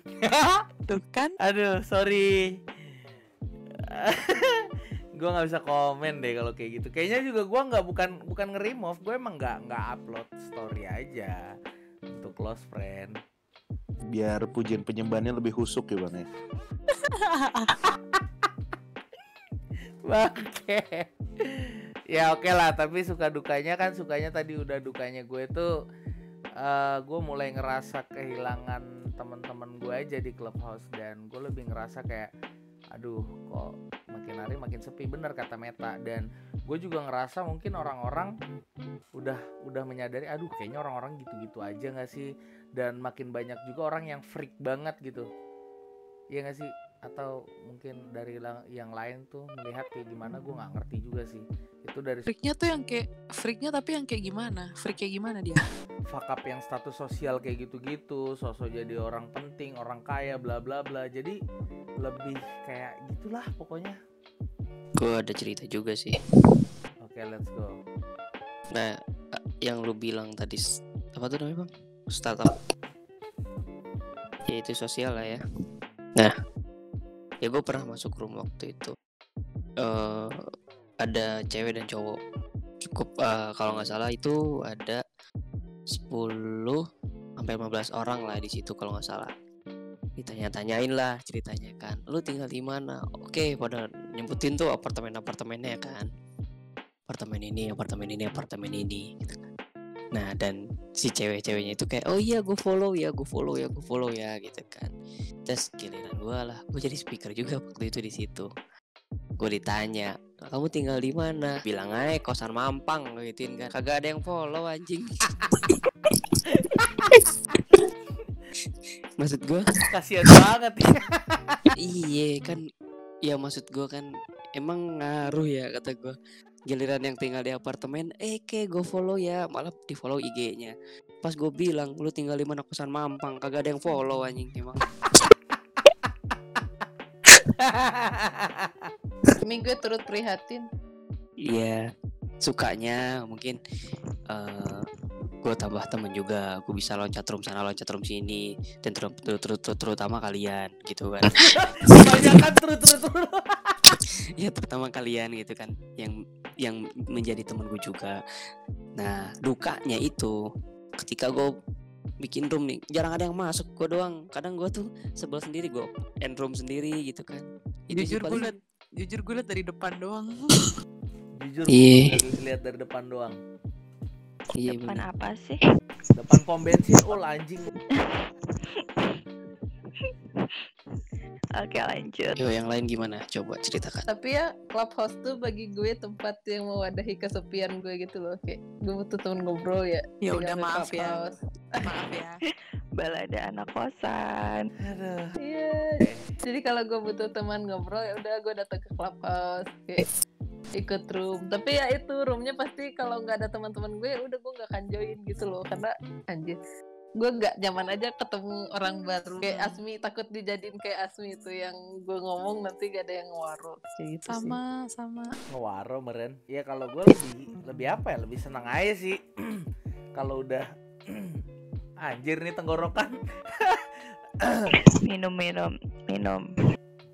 Tuh kan aduh sorry gue nggak bisa komen deh kalau kayak gitu kayaknya juga gue nggak bukan bukan nge-remove gue emang nggak nggak upload story aja untuk close friend Biar pujian penyembahannya lebih husuk ya bang ya. Bangke. Ya oke lah, tapi suka dukanya kan sukanya tadi udah dukanya gue tuh eh gue mulai ngerasa kehilangan teman-teman gue aja di clubhouse dan gue lebih ngerasa kayak aduh kok makin hari makin sepi. Bener kata Meta. Dan gue juga ngerasa mungkin orang-orang udah udah menyadari aduh kayaknya orang-orang gitu-gitu aja nggak sih? Dan makin banyak juga orang yang freak banget gitu. Iya gak sih atau mungkin dari la- yang lain tuh melihat kayak gimana gue nggak ngerti juga sih itu dari freaknya tuh yang kayak freaknya tapi yang kayak gimana? Freak kayak gimana dia? fakap yang status sosial kayak gitu-gitu sosok jadi orang penting orang kaya bla bla bla jadi lebih kayak gitulah pokoknya Gue ada cerita juga sih. oke let's go Nah, eh, yang lu bilang tadi apa tuh namanya bang? Startup. Ya itu sosial lah ya. Nah, ya gue pernah masuk room waktu itu. eh ada cewek dan cowok. Cukup eh, kalau nggak salah itu ada 10 sampai 15 orang lah di situ kalau nggak salah. Ditanya-tanyain lah ceritanya kan. Lu tinggal di mana? Oke, pada nyebutin tuh apartemen-apartemennya kan apartemen ini, apartemen ini, apartemen ini gitu kan. Nah, dan si cewek-ceweknya itu kayak, "Oh iya, gue follow ya, gue follow ya, gue follow ya." gitu kan. Terus giliran gue lah, gue jadi speaker juga waktu itu di situ. Gue ditanya, "Kamu tinggal di mana?" Bilang aja kosan Mampang gituin kan. Kagak ada yang follow anjing. Maksud gue kasihan banget ya Iya kan Ya maksud gue kan Emang ngaruh ya kata gue Giliran yang tinggal di apartemen Eh ke gue follow ya. Malah di follow IG-nya Pas gue bilang Lu tinggal di mana kosan Mampang Kagak ada yang follow anjing Emang. Ini gue turut prihatin. Iya Sukanya mungkin eh gue tambah temen juga. Gue bisa loncat room sana loncat room sini dan ter ter- ter- ter- terutama kalian gitu kan. Banyak kan terus terus terus ya terutama kalian gitu kan. Yang yang menjadi temen gue juga nah dukanya itu ketika gue bikin room nih jarang ada yang masuk gue doang kadang gue tuh sebel sendiri gue end room sendiri gitu kan Itu jujur gue liat jujur gue liat dari depan doang. jujur Iya. dari- lihat dari depan doang iya Depan bener. apa sih? depan pom bensin oh anjing Oke lanjut. yo yang lain gimana coba ceritakan Tapi ya clubhouse tuh bagi gue tempat yang mewadahi kesepian gue gitu loh. Kayak gue butuh temen ngobrol ya. Ya udah maaf ya. Clubhouse. Maaf ya. Balada anak kosan. aduh Iya. Jadi kalau gue butuh teman ngobrol ya udah gue datang ke clubhouse. Kayak ikut room tapi ya itu roomnya pasti kalau nggak ada teman-teman gue ya udah gue nggak akan join gitu loh karena anjir gue nggak nyaman aja ketemu orang baru. Kayak Asmi takut dijadiin kayak Asmi itu yang gue ngomong nanti gak ada yang ngewaro. Kayak gitu sih. Sama sama. ngewaro meren. Ya kalau gue lebih lebih apa ya? Lebih senang aja sih. Kalau udah anjir nih tenggorokan. Minum minum minum.